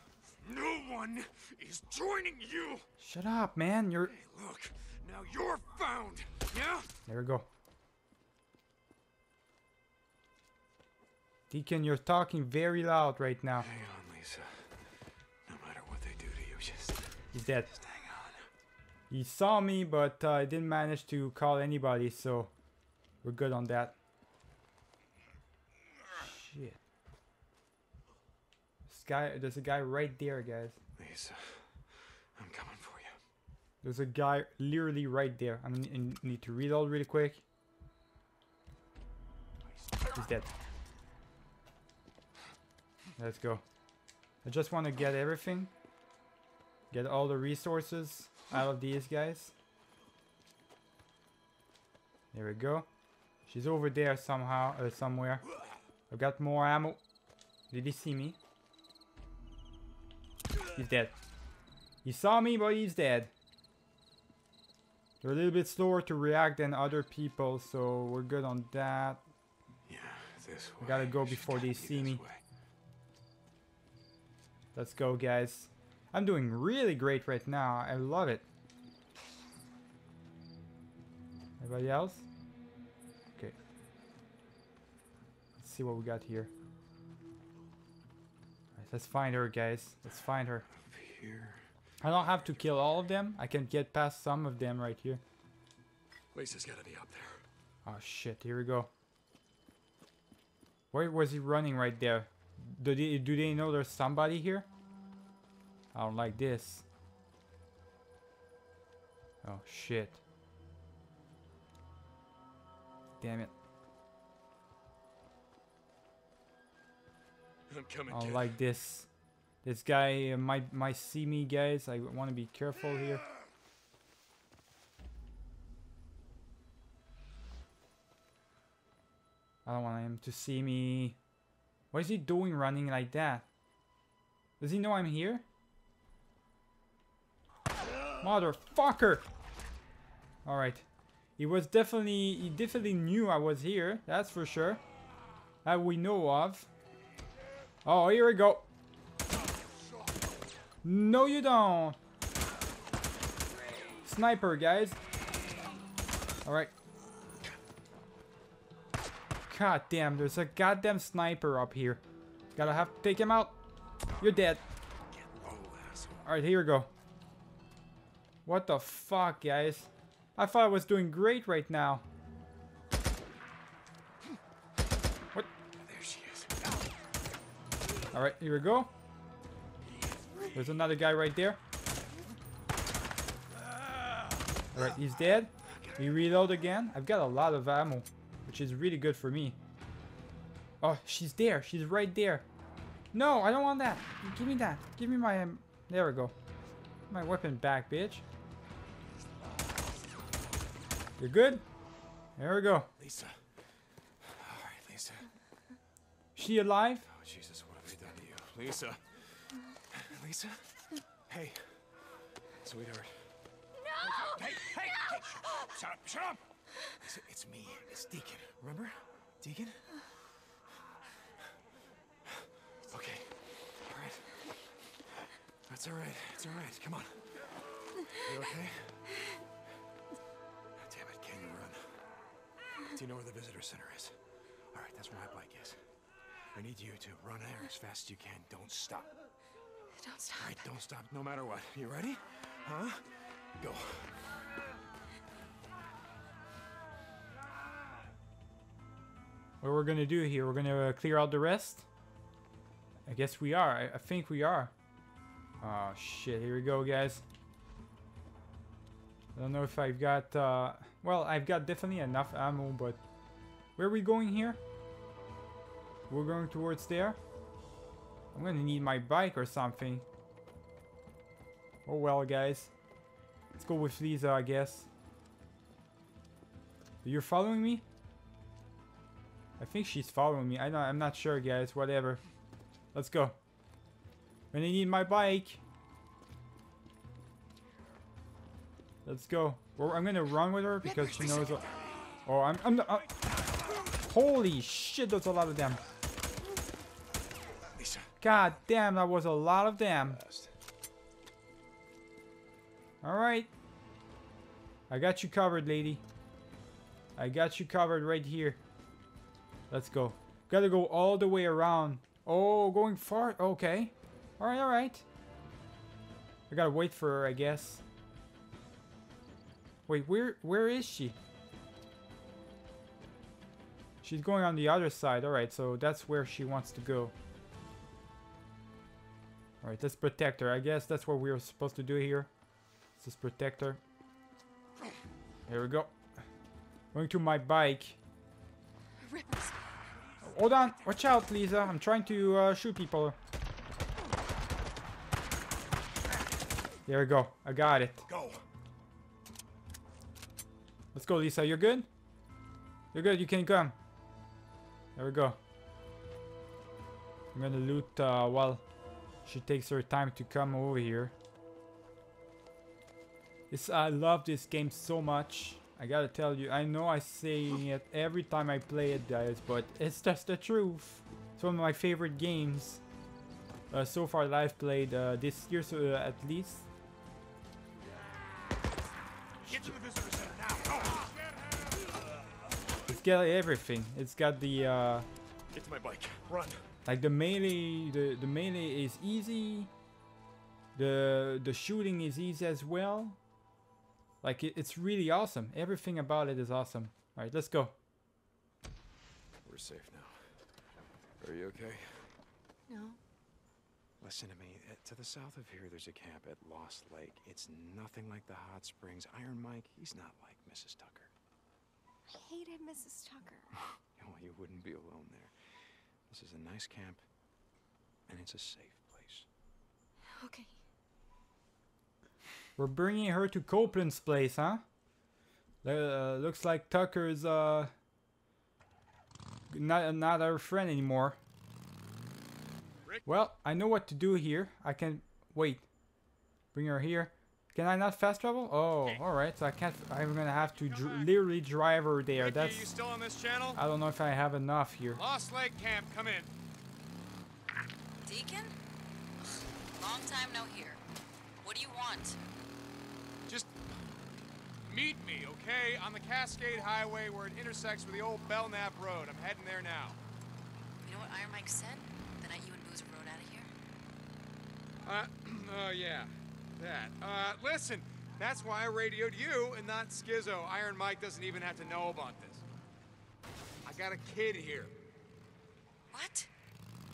No one is joining you. Shut up, man. You're. Hey, look. Now you're found. Yeah. There we go. Deacon, you're talking very loud right now. Hang on, Lisa. No matter what they do to you, just, He's dead. just. He saw me, but uh, I didn't manage to call anybody, so we're good on that. Shit. This guy, there's a guy right there, guys. Lisa, I'm coming for you. There's a guy literally right there. I I need to reload really quick. He's dead. Let's go. I just want to get everything. Get all the resources out of these guys. There we go. She's over there somehow, uh, somewhere. I've got more ammo. Did he see me? He's dead. He saw me, but he's dead. They're a little bit slower to react than other people, so we're good on that. Yeah, this way. We gotta go before they see me. way. Let's go, guys. I'm doing really great right now. I love it. Anybody else? Okay. Let's see what we got here. Alright, let's find her, guys. Let's find her. Up here. I don't have to kill all of them. I can get past some of them right here. Lisa's gotta be up there. Oh shit, here we go. Where was he running right there? Do they, do they know there's somebody here? I don't like this. Oh shit. Damn it. I'm coming, I don't like this. This guy uh, might, might see me, guys. I want to be careful here. I don't want him to see me. What is he doing running like that? Does he know I'm here? Motherfucker! Alright. He was definitely, he definitely knew I was here. That's for sure. That we know of. Oh, here we go. No, you don't. Sniper, guys. Alright. God damn, there's a goddamn sniper up here. Gotta have to take him out. You're dead. Alright, here we go. What the fuck, guys? I thought I was doing great right now. What? There she is. Alright, here we go. There's another guy right there. Alright, he's dead. We reload again. I've got a lot of ammo, which is really good for me. Oh, she's there. She's right there. No, I don't want that. Give me that. Give me my... Um, there we go. My weapon back, bitch. You're good? There we go. Lisa. All right, Lisa. She alive? Oh, Jesus, what have I done to you? Lisa. Lisa? Hey. Sweetheart. No! Hey, hey, hey! Shut up, shut up! Lisa, it's me. It's Deacon. Remember? Deacon? Okay. All right. That's all right. It's all right. Come on. You okay? Do you know where the visitor center is? All right, that's where my bike is. I need you to run there as fast as you can. Don't stop. Don't stop. All right, don't stop no matter what. You ready? Huh? Go. What we're gonna do here? We're gonna uh, clear out the rest? I guess we are. I, I think we are. Oh shit, here we go guys. I don't know if I've got, uh, well, I've got definitely enough ammo, but where are we going here? We're going towards there? I'm gonna need my bike or something. Oh well, guys. Let's go with Lisa, I guess. You're following me? I think she's following me. I know, I'm not sure, guys. Whatever. Let's go. When I need my bike. Let's go. Well, I'm gonna run with her because she knows. what- Oh, I'm. I'm. uh, holy shit! There's a lot of them. God damn, that was a lot of them. All right. I got you covered, lady. I got you covered right here. Let's go. Gotta go all the way around. Oh, going far. Okay. All right, all right. I gotta wait for her, I guess. Wait, where where is she? She's going on the other side. All right, so that's where she wants to go. All right, let's protect her. I guess that's what we were supposed to do here. Let's just protect her. Here we go. Going to my bike. Rippers. Hold on. Watch out, Lisa. I'm trying to uh, shoot people. There we go. I got it. Go. Let's go, Lisa. You're good? You're good. You can come. There we go. I'm gonna loot uh, while she takes her time to come over here. This I love this game so much. I gotta tell you, I know I say it every time I play it, guys, but it's just the truth. It's one of my favorite games uh, so far that I've played uh, this year, so uh, at least. Got everything. It's got the uh, Get to my bike. Run. like the melee. The the melee is easy. The the shooting is easy as well. Like it, it's really awesome. Everything about it is awesome. All right, let's go. We're safe now. Are you okay? No. Listen to me. uh, To the south of here, there's a camp at Lost Lake. It's nothing like the hot springs. Iron Mike, he's not like Mrs. Tucker. I hated Mrs. Tucker. Well, you wouldn't be alone there. This is a nice camp, and it's a safe place. Okay. We're bringing her to Copeland's place, huh? Uh, looks like Tucker's uh not not our friend anymore. Well, I know what to do here. I can wait. Bring her here. Can I not fast travel? Oh, all right. So I can't. I'm gonna have to dr- literally drive her there. Ricky, That's. you still on this channel? I don't know if I have enough here. Lost Lake Camp, come in. Deacon? Long time no hear. What do you want? Just meet me, okay? On the Cascade Highway where it intersects with the old Belknap Road. I'm heading there now. You know what Iron Mike said? The night you and Boozer rode out of here? Uh, oh yeah, that. Uh, listen, that's why I radioed you and not Skizzo. Iron Mike doesn't even have to know about this. I got a kid here. What?